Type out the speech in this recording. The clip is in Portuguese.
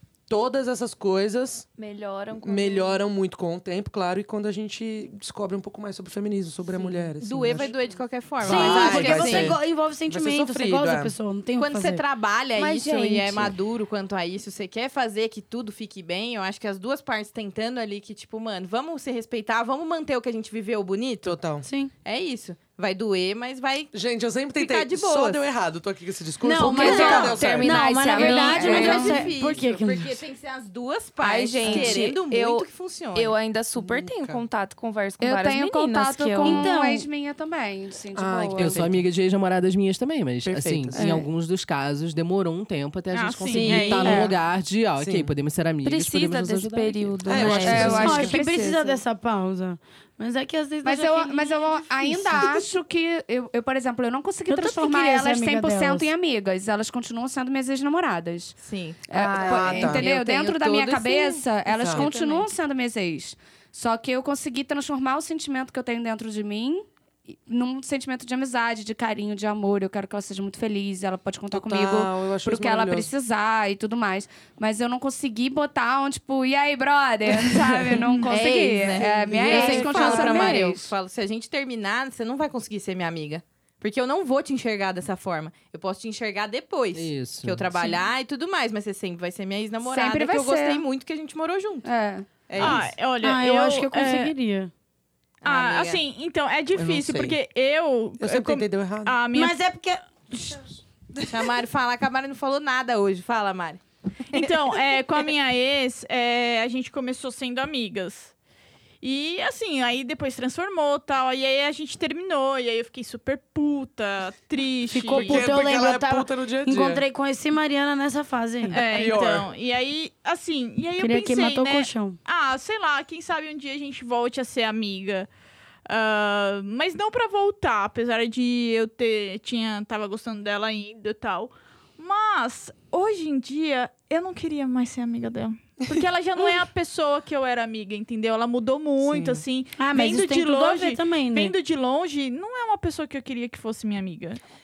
todas essas coisas Melhoram com melhoram muito com o tempo, claro, e quando a gente descobre um pouco mais sobre o feminismo, sobre a mulher. assim, Doer eu vai acho- doer de qualquer forma. Sim, mas acho que porque vai assim, você ser. go- envolve sentimento, você sofrido, gosta é. da pessoa, não tem o que Quando você fazer. trabalha Mas, isso e é gente- maduro quanto a isso, você quer fazer que tudo fique bem, eu acho que as duas partes tentando ali que, tipo, mano, vamos se respeitar, vamos manter o que a gente viveu bonito. Total. Sim. É isso. Vai doer, mas vai. Gente, eu sempre Ficar tentei. de Só boas. deu errado. Tô aqui com esse discurso. Não, porque mas nunca é não, deu certo. termina- Terminar não, mas esse na amor é- verdade não Mas deu é Não, certo. difícil. Por que que não Porque tem que ser as duas partes Ai, gente, querendo muito eu- que funcione. Eu ainda super tenho Nunca. contato, converso com Eu várias tenho meninas contato que eu... com Então- então, ex minha também. Assim, de tipo, Ai, boa. que Ah, Eu sou Perfeito. amiga de ex-namoradas minhas também, mas Perfeito. assim, em É. alguns dos casos, demorou um tempo até a Ah, gente sim, conseguir é, estar é. num lugar de, ó, Sim. ok, podemos ser amigas, podemos Precisa nos desse ajudar aqui. período, É, eu né? acho que Eu Eu acho, acho que, que precisa. precisa. dessa pausa. Mas é que às vezes Mas eu já eu, queria- mas eu ainda acho que. Eu, eu, por exemplo, eu não consegui Eu também transformar queria ser elas é amiga 100% em delas. amigas. Elas continuam sendo minhas ex-namoradas. Sim. É, Ah, pô, tá. Entendeu? Eu tenho Dentro da minha todo esse- cabeça, elas Exato. continuam sendo minhas ex. Só que eu consegui transformar o sentimento que eu tenho dentro de mim num sentimento de amizade, de carinho, de amor. Eu quero que ela seja muito feliz, ela pode contar comigo Total, eu acho pro isso que ela maravilhoso. precisar e tudo mais. Mas eu não consegui botar um, tipo, e aí, brother? Sabe? Não consegui. ex, né? É, minha eu ex sempre continua falo sendo pra minha Maria, eu ex. falo, se a gente terminar, você não vai conseguir ser minha amiga. Porque eu não vou te enxergar dessa forma. Eu posso te enxergar depois. Isso. Que eu trabalhar e tudo mais, mas você sempre vai ser minha ex-namorada. Sempre vai que eu ser. gostei muito que a gente morou junto. É. É ah, isso. olha, Ah, eu, acho que eu é, conseguiria. amiga. Ah, assim, então, é difícil, sei. porque eu... Eu sempre com- Ah, tentei, deu errado. a minha Mas é porque. Se a Mari falar que a Mari não falou nada hoje. Fala, Mari. Então, é, com a minha ex, é, a gente começou sendo amigas. E assim, aí depois transformou tal. E aí a gente terminou. E aí eu fiquei super puta, triste. Ficou E- puta, eu porque lembro, ela eu é tava- puta no dia a dia. Encontrei, conheci Mariana nessa fase. aí. É, Pior. então. E aí, assim, e aí Queria eu pensei, que matou né? o colchão. Ah, sei lá, quem sabe um dia a gente volte a ser amiga. Ah, mas não pra voltar, apesar de eu ter tinha tava gostando dela ainda e tal. Mas hoje em dia eu não queria mais ser amiga dela. Porque ela já não é a pessoa que eu era amiga, entendeu? Ela mudou muito, assim. Ah, mas Vendo isso tem de tudo a longe, ver também, né? Vendo de longe, não é uma pessoa que eu queria que fosse minha amiga.